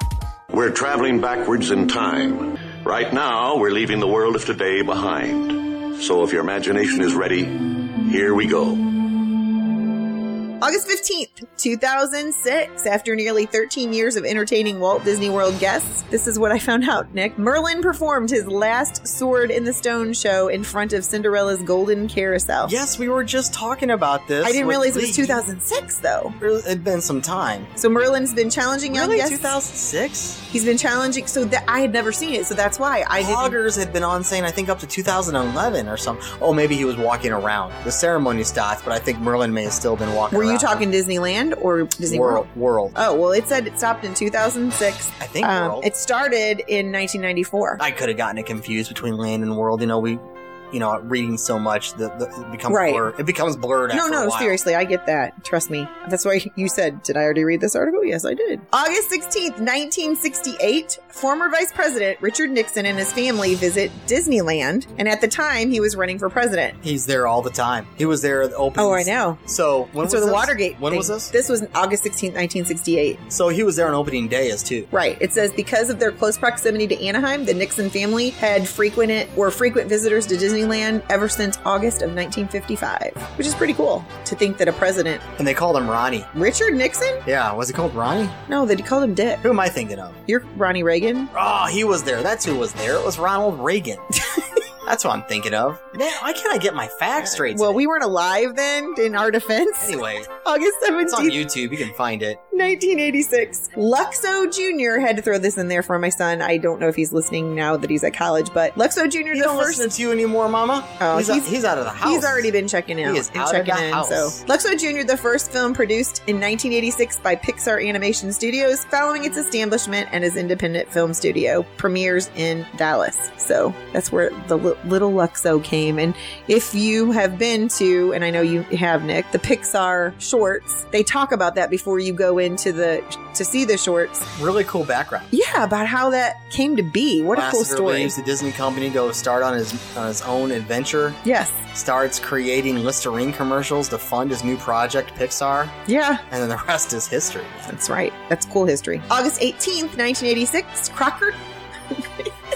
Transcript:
We're traveling backwards in time. Right now, we're leaving the world of today behind. So if your imagination is ready, here we go. August 15th, 2006. After nearly 13 years of entertaining Walt Disney World guests, this is what I found out, Nick. Merlin performed his last Sword in the Stone show in front of Cinderella's Golden Carousel. Yes, we were just talking about this. I didn't with realize it Lee. was 2006, though. It'd been some time. So Merlin's been challenging young Really, guests. 2006? He's been challenging, so that I had never seen it, so that's why I didn't. Bloggers had been on saying, I think up to 2011 or something. Oh, maybe he was walking around. The ceremony stopped, but I think Merlin may have still been walking Were around. you talking Disneyland or Disney World? World? World. Oh, well, it said it stopped in 2006. I think World. Um, It started in 1994. I could have gotten it confused between land and world. You know, we, you know, reading so much that that it becomes Right. blurred. It becomes blurred. No, after a no, while. seriously, I get that. Trust me. That's why you said, did I already read this article? Yes, I did. August 16th, 1968, former Vice President Richard Nixon and his family visit Disneyland, and at the time, he was running for president. He's there all the time. He was there at the open. Oh, I know. So when was That's where the this? Watergate. When thing- was this? This was August 16th, 1968. So he was there on opening day as too. Right. It says because of their close proximity to Anaheim, the Nixon family had frequent were frequent visitors to Disneyland ever since August of 1955, which is pretty cool to think that a president, And they called him Ronnie. Richard Nixon? Yeah, was it called Ronnie? No, they called him Dick. Who am I thinking of? You're Ronnie Reagan. Oh, he was there. That's who was there. It was Ronald Reagan. That's what I'm thinking of. Man, why can't I get my facts straight? Well, today? we weren't alive then in our defense. anyway, August it's on 17th, YouTube. You can find it. 1986. Luxo Jr. had to throw this in there for my son. I don't know if he's listening now that he's at college, but Luxo Jr. You the don't first listen to you anymore, Mama. Oh, he's, out- he's- he's out of the house. He's already been checking out. He is and out of checking the in. house. So Luxo Jr., the first film produced in 1986 by Pixar Animation Studios, following its establishment and his independent film studio, premieres in Dallas. So that's where the li- little Luxo came. name. And if you have been to, and I know you have, Nick, the Pixar shorts, they talk about that before you go into the to see the shorts. Really cool background. Yeah, about how that came to be. What a cool Lasseter story. leaves the Disney company to go start on his on his own adventure. Yes. Starts creating Listerine commercials to fund his new project, Pixar. Yeah. And then the rest is history. That's right. That's cool history. August 18th, 1986, Crocker